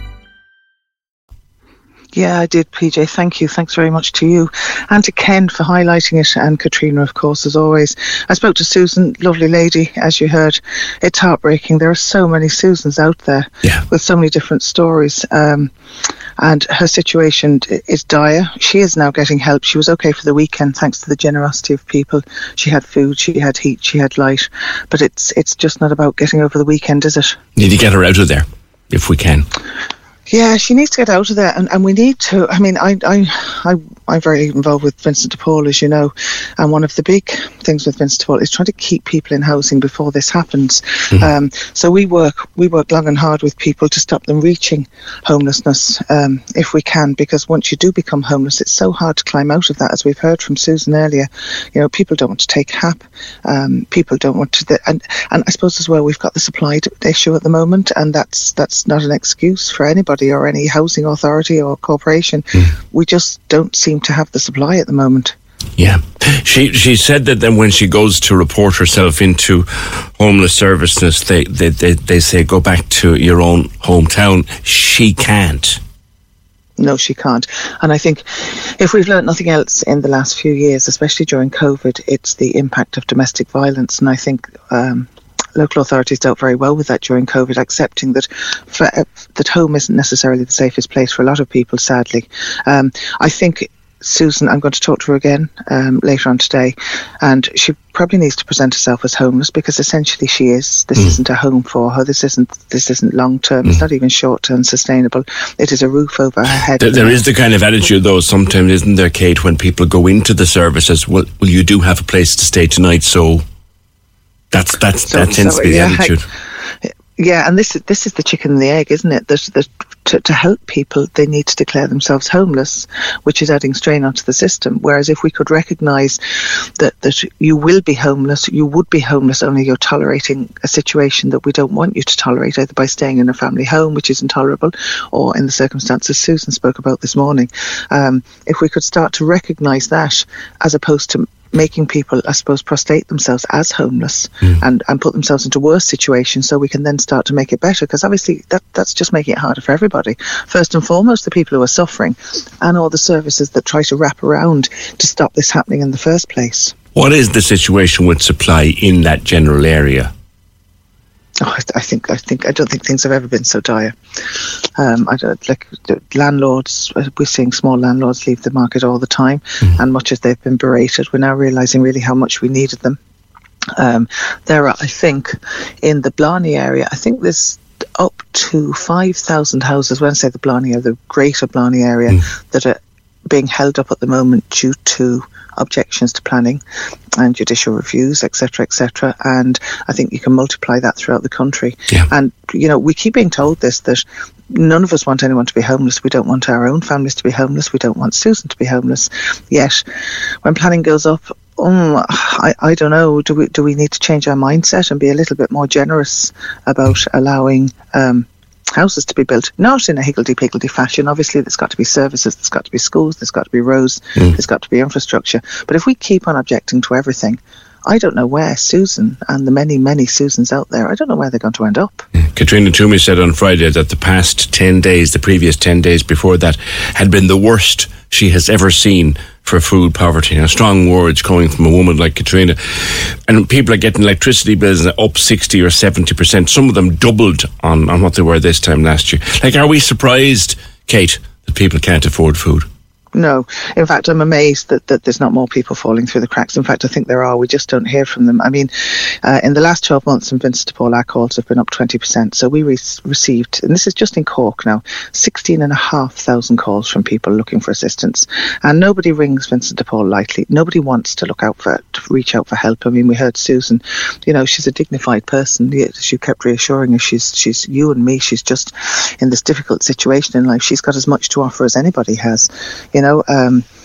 Yeah, I did, PJ. Thank you. Thanks very much to you and to Ken for highlighting it, and Katrina, of course, as always. I spoke to Susan, lovely lady, as you heard. It's heartbreaking. There are so many Susans out there Yeah. with so many different stories. Um, and her situation is dire. She is now getting help. She was okay for the weekend thanks to the generosity of people. She had food, she had heat, she had light. But it's it's just not about getting over the weekend, is it? Need to get her out of there if we can. Yeah, she needs to get out of there, and, and we need to. I mean, I, I, I, I'm very involved with Vincent de Paul, as you know, and one of the big things with Vincent de Paul is trying to keep people in housing before this happens. Mm-hmm. Um, so we work, we work long and hard with people to stop them reaching homelessness um, if we can, because once you do become homeless, it's so hard to climb out of that. As we've heard from Susan earlier, you know, people don't want to take HAP, um, people don't want to, and and I suppose as well we've got the supply issue at the moment, and that's that's not an excuse for anybody anybody or any housing authority or corporation. Mm. We just don't seem to have the supply at the moment. Yeah. She she said that then when she goes to report herself into homeless services, they, they, they, they say go back to your own hometown. She can't. No, she can't. And I think if we've learned nothing else in the last few years, especially during COVID, it's the impact of domestic violence. And I think um, local authorities dealt very well with that during COVID, accepting that for, that home isn't necessarily the safest place for a lot of people. Sadly, um, I think Susan, I'm going to talk to her again um, later on today, and she probably needs to present herself as homeless because essentially she is. This mm. isn't a home for her. This isn't. This isn't long term. Mm. It's not even short term sustainable. It is a roof over her head. there, there is the kind of attitude, though. Sometimes, isn't there, Kate, when people go into the services? Well, well, you do have a place to stay tonight, so that's that's so, that tends so, to be yeah, the attitude. I, yeah, and this is this is the chicken and the egg, isn't it? That, that to, to help people, they need to declare themselves homeless, which is adding strain onto the system. Whereas if we could recognise that that you will be homeless, you would be homeless only you're tolerating a situation that we don't want you to tolerate, either by staying in a family home, which is intolerable, or in the circumstances Susan spoke about this morning. Um, if we could start to recognise that, as opposed to making people, I suppose, prostrate themselves as homeless mm. and, and put themselves into worse situations so we can then start to make it better. Because obviously that, that's just making it harder for everybody. First and foremost, the people who are suffering and all the services that try to wrap around to stop this happening in the first place. What is the situation with supply in that general area? Oh, I, I, think I think I don't think things have ever been so dire. Um, I don't like landlords. We're seeing small landlords leave the market all the time, mm. and much as they've been berated, we're now realizing really how much we needed them. Um, there are, I think, in the Blarney area, I think there's up to five thousand houses. When I say the Blarney area, the Greater Blarney area, mm. that are being held up at the moment due to objections to planning and judicial reviews, etc., etc. And I think you can multiply that throughout the country. Yeah. And you know, we keep being told this that none of us want anyone to be homeless. We don't want our own families to be homeless. We don't want Susan to be homeless. Yet, when planning goes up, um, I, I don't know. Do we do we need to change our mindset and be a little bit more generous about allowing um, houses to be built, not in a higgledy-piggledy fashion. Obviously, there's got to be services, there's got to be schools, there's got to be roads, mm. there's got to be infrastructure. But if we keep on objecting to everything, I don't know where Susan and the many, many Susans out there, I don't know where they're going to end up. Katrina Toomey said on Friday that the past 10 days, the previous 10 days before that, had been the worst she has ever seen for food poverty. Now, strong words coming from a woman like Katrina. And people are getting electricity bills up 60 or 70%. Some of them doubled on, on what they were this time last year. Like, are we surprised, Kate, that people can't afford food? No. In fact, I'm amazed that, that there's not more people falling through the cracks. In fact, I think there are. We just don't hear from them. I mean, uh, in the last 12 months in Vincent de Paul, our calls have been up 20%. So we re- received, and this is just in Cork now, 16,500 calls from people looking for assistance. And nobody rings Vincent de Paul lightly. Nobody wants to look out for, to reach out for help. I mean, we heard Susan, you know, she's a dignified person. She kept reassuring us she's, she's you and me. She's just in this difficult situation in life. She's got as much to offer as anybody has. You know, um,